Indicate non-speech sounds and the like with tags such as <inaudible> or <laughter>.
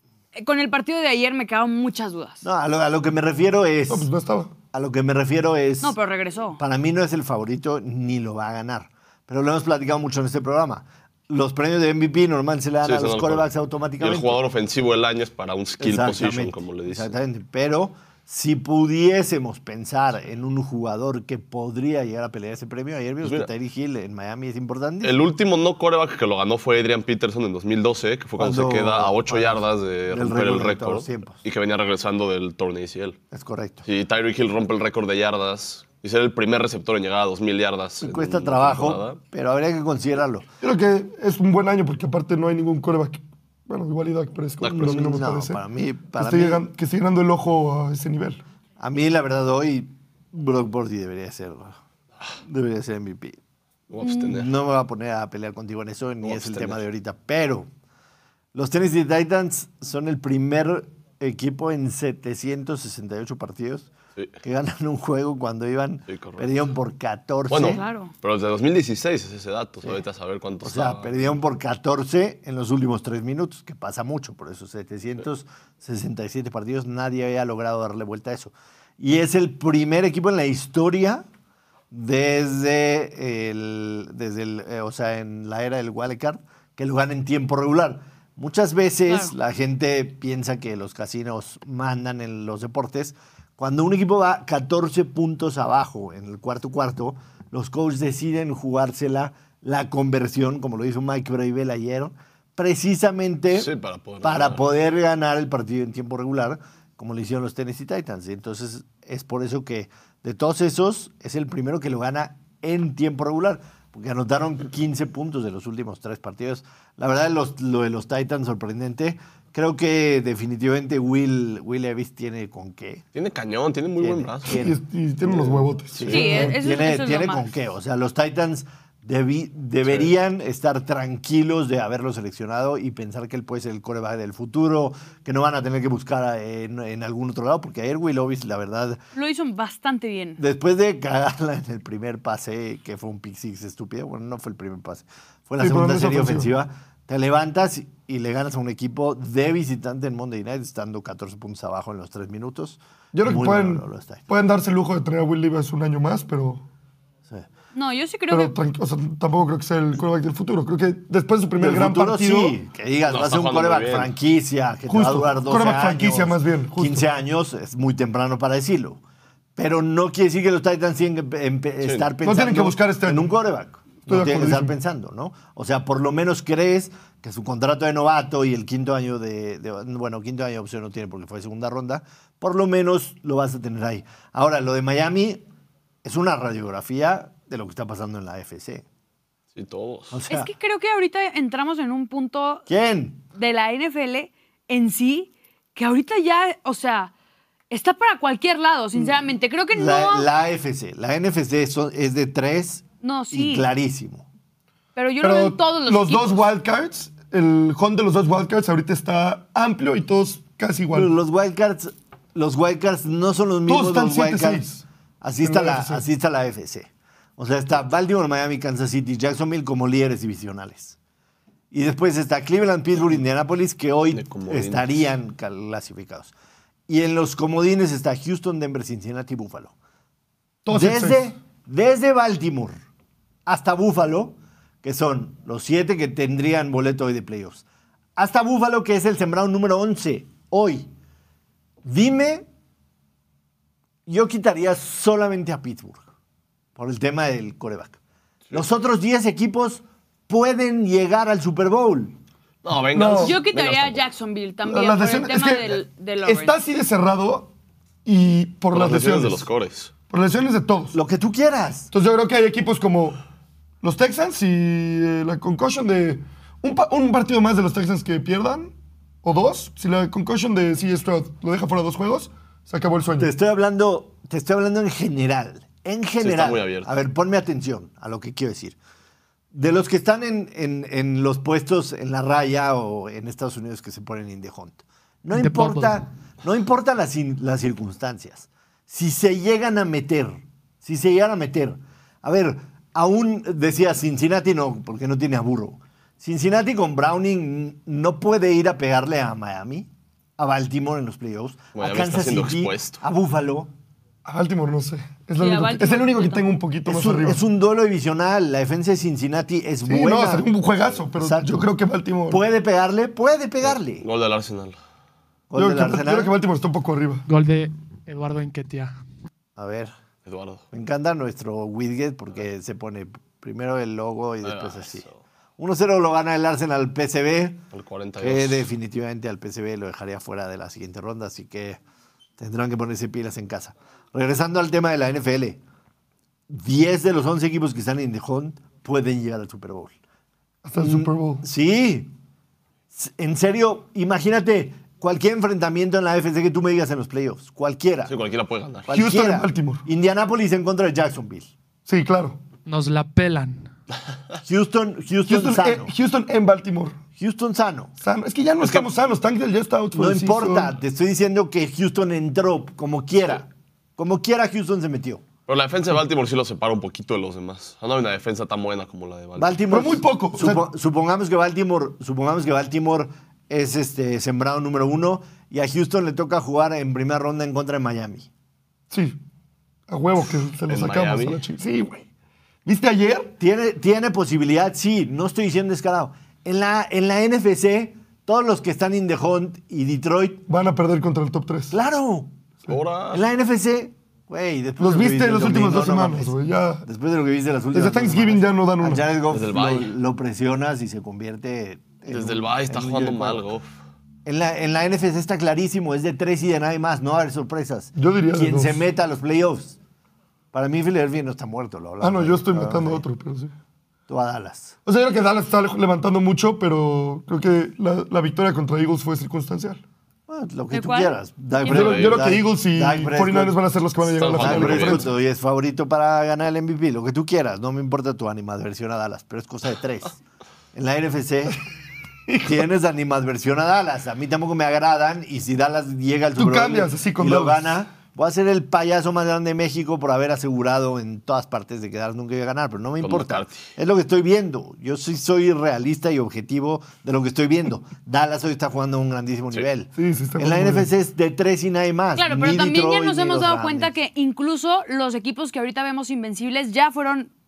eh, con el partido de ayer me quedaron muchas dudas. No, a lo, a lo que me refiero es. No, pues no estaba. A lo que me refiero es. No, pero regresó. Para mí no es el favorito ni lo va a ganar. Pero lo hemos platicado mucho en este programa. Los premios de MVP normalmente se le dan Sí, a se los dan al corebacks quarterback. Y automáticamente. el jugador ofensivo del año es para un skill position, Exactamente, como le dicen. Exactamente. Pero si pudiésemos pensar en un jugador que podría llegar a pelear ese premio, ayer vimos Pues que Terry Hill en Miami es importante. El último no coreback que lo ganó fue Adrian Peterson en 2012, que fue cuando, se Cuando- queda a 8 cuando- yardas de del récord de romper el todos récord los tiempos. y que venía regresando del torneo ACL. Es correcto. Si Tyreek Hill rompe el récord de yardas y ser el primer receptor en llegar a 2.000 yardas. Me en cuesta una trabajo, temporada. pero habría que considerarlo. Yo creo que es un buen año porque aparte no hay ningún coreback. Bueno, igual y Dak Prescott. Dak no, a mí no me Prescott. No, parece. para mí- para que, esté mí- llegan- que esté llenando el ojo a ese nivel. A mí, la verdad, hoy Brock Bordy debería ser, debería ser MVP. Me voy a Mm, abstener. No me voy a poner a pelear contigo en eso, ni Voy a es el abstener. tema de ahorita. Pero los Tennessee Titans son el primer equipo en 768 partidos Sí. que ganan un juego cuando iban, Sí, correcto. perdieron por 14. Bueno, Claro. pero desde 2016 es ese dato. Ahorita a saber cuánto o sea, está. perdieron por 14 en los últimos tres minutos, que pasa mucho, por eso 767 partidos, nadie había logrado darle vuelta a eso. Y es el primer equipo en la historia desde el, desde el eh, o sea, en la era del wildcard, que lo gana en tiempo regular. Muchas veces Claro. la gente piensa que los casinos mandan en los deportes. Cuando un equipo va 14 puntos abajo en el cuarto cuarto, los coaches deciden jugársela la conversión, como lo hizo Mike Bravel ayer, precisamente Sí, para poder para ganar. poder ganar el partido en tiempo regular, como lo hicieron los Tennessee Titans. Y Entonces, es por eso que de todos esos, es el primero que lo gana en tiempo regular, porque anotaron 15 puntos de los últimos tres partidos. La verdad, los- lo de los Titans, sorprendente. Creo que definitivamente Will, Will Levis tiene con qué. Tiene cañón, tiene muy buen Tiene- brazo. Y, es- y tiene unos huevotes. Sí, es- eso- tiene eso es lo tiene más. con qué. O sea, los Titans debi- deberían estar tranquilos de haberlo seleccionado y pensar que él puede ser el coreback del futuro, que no van a tener que buscar a- en, en algún otro lado, porque ayer Will Levis, la verdad, Lo hizo bastante bien. después de cagarla en el primer pase, que fue un pick six estúpido, bueno, no fue el primer pase, fue la Sí, pero no segunda es serie ofensivo. ofensiva, te levantas y le ganas a un equipo de visitante en Monday Night, estando 14 puntos abajo en los tres minutos. Yo creo que Muy pueden, malo los Titans. pueden darse el lujo de traer a Will Levis un año más, pero, Sí. No, yo sí creo pero que. tranqui- o sea, tampoco creo que sea el quarterback del futuro. Creo que después de su primer Del gran futuro, partido, sí, que digas, No, va a está ser un jugando muy coreback bien. franquicia, que te va a Justo, durar 12 quarterback años, franquicia más bien, justo. 15 años, es muy temprano para decirlo. Pero no quiere decir que los Titans tienen que empe- estar tienen pensando que buscar este en año. un coreback. Estoy no de tienen que estar acuerdísimo. pensando, ¿no? O sea, por lo menos crees que su contrato de novato y el quinto año de, de- Bueno, quinto año de opción no tiene porque fue segunda ronda. Por lo menos lo vas a tener ahí. Ahora, lo de Miami es una radiografía de lo que está pasando en la FC. Sí, todos. O sea, Es que creo que ahorita entramos en un punto ¿quién? de la NFL en sí que ahorita ya, o sea, está para cualquier lado, sinceramente. Creo que La, no. la AFC. La NFC son- es de tres No, y sí. clarísimo. Pero yo lo veo pero en todos los. los equipos. dos wildcards, el home de los dos wildcards ahorita está amplio y todos casi Pero igual. los wildcards, los wildcards no son los mismos están los 7-6 wildcards. Así en está, la la, AFC. así está la AFC. O sea, está Baltimore, Miami, Kansas City, Jacksonville como líderes divisionales. Y después está Cleveland, Pittsburgh, Indianapolis, que hoy De comodines. estarían clasificados. Y en los comodines está Houston, Denver, Cincinnati, Buffalo. Todos desde, 7-6. desde Baltimore hasta Buffalo, que son los siete que tendrían boleto hoy de playoffs, hasta Buffalo, que es el sembrado número 11 hoy. Dime, yo quitaría solamente a Pittsburgh por el tema del coreback. Los otros 10 equipos pueden llegar al Super Bowl. No, venga. No. Yo quitaría a Jackson. Jacksonville también Las por el lesiones- tema es que del, de Lawrence. está así de cerrado y por, Por las lesiones. de los cores. por las lesiones de todos. Lo que tú quieras. Entonces yo creo que hay equipos como los Texans y eh, la concussion de un, pa- un partido más de los Texans que pierdan, o dos, si la concussion de CJ Stroud lo deja fuera dos juegos, Se acabó el sueño. Te estoy hablando, te estoy hablando en general. En general. muy abierto. A ver, ponme atención a lo que quiero decir. De los que están en, en- en los puestos en la raya o en Estados Unidos que se ponen in the hunt. No In the importa, no importa las, cin- las circunstancias. Si se llegan a meter, si se llegan a meter. A ver, aún decía Cincinnati no, porque no tiene a burro. Cincinnati con Browning no puede ir a pegarle a Miami, a Baltimore en los playoffs, Miami a está Kansas siendo City, expuesto. a Buffalo. A Baltimore no sé. Es, lo Sí, a único que- Baltimore es el único que yo tengo un poquito más Es un, arriba. es un duelo divisional. La defensa de Cincinnati es sí, buena. no, sería un juegazo, pero Exacto. yo creo que Baltimore. Puede pegarle, puede pegarle. Gol del Arsenal. yo, Gol creo del que, yo Arsenal. creo que Baltimore está un poco arriba. Gol de Eduardo Enquetia. A ver, Eduardo. me encanta nuestro widget porque se pone primero el logo y después Ah, así. eso. 1-0 lo gana el Arsenal al PCB. El Que 42. definitivamente al PCB lo dejaría fuera de la siguiente ronda, así que tendrán que ponerse pilas en casa. Regresando al tema de la NFL, 10 de los 11 equipos que están en The Hunt pueden llegar al Super Bowl. Hasta el Super Mm. Bowl. Sí. S- En serio, imagínate cualquier enfrentamiento en la AFC que tú me digas en los playoffs. Cualquiera. Sí, cualquiera puede ganar. cualquiera. Houston en Baltimore. Indianapolis en contra de Jacksonville. Sí, claro. Nos la pelan. Houston, Houston, Houston, sano. eh, Houston en Baltimore. Houston sano. Sano. Es que ya no Es que- estamos sanos. Tangle ya está out for No the importa. season. Te estoy diciendo que Houston entró como quiera. Como quiera Houston se metió. Pero la defensa de Baltimore sí lo separa un poquito de los demás. No hay una defensa tan buena como la de Baltimore. Baltimore. Pero muy poco, o sea- supo- supongamos que Baltimore, supongamos que Baltimore es este sembrado número uno y a Houston le toca jugar en primera ronda en contra de Miami. Sí. A huevo que se lo ¿En sacamos a Miami? la chi- Sí, güey. ¿Viste ayer? Tiene, tiene posibilidad, sí, no estoy diciendo descarado. En la, en la NFC, todos los que están in the hunt y Detroit, Van a perder contra el top 3. claro. Ahora. En la NFC, güey, después Los de lo que viste el las últimas domingo, dos no semanas, mames. güey. Ya. Después de lo que viste las últimas Desde Thanksgiving ya no dan A una. Jared Goff Desde el lo, bye. lo presionas y se convierte. en Desde un- el Bay está en un jugando Jared mal, Goff. Goff. En la, en la NFC está clarísimo, es de tres y de nadie más, no va a haber sorpresas. Yo diría de Quien dos. se meta a los playoffs. Para mí, Philadelphia no está muerto, lo hablamos. Ah, no, yo estoy Lo hablamos matando a ahí. otro, pero sí. Tú a Dallas. O sea, yo creo que Dallas está levantando mucho, pero creo que la, la victoria contra Eagles fue circunstancial. Bueno, Ah, lo que ¿De tú cuál? quieras. Dak Yo, creo- yo creo que Dak- Eagles y Dak Prescott. 49ers van a ser los que van a llegar a la Están final de Dak jugando muy bien. conferencia. Prescott hoy es favorito para ganar el MVP, lo que tú quieras. No me importa tu animadversión a Dallas, pero es cosa de tres. En <laughs> la NFC tienes animadversión a Dallas. A mí tampoco me agradan y si Dallas llega al Tú Super Bowl cambias así con y lo Dallas. gana, voy a ser el payaso más grande de México por haber asegurado en todas partes de que Dallas nunca iba a ganar, pero no me Con importa. McCarthy. Es lo que estoy viendo. Yo sí soy realista y objetivo de lo que <laughs> estoy viendo. Dallas hoy está jugando a un grandísimo nivel. Sí, sí, está en la jugando muy NFC es de tres y nadie más. Claro, Ni pero también Detroit, ya nos ni hemos los dado Rams. cuenta que incluso los equipos que ahorita vemos invencibles ya fueron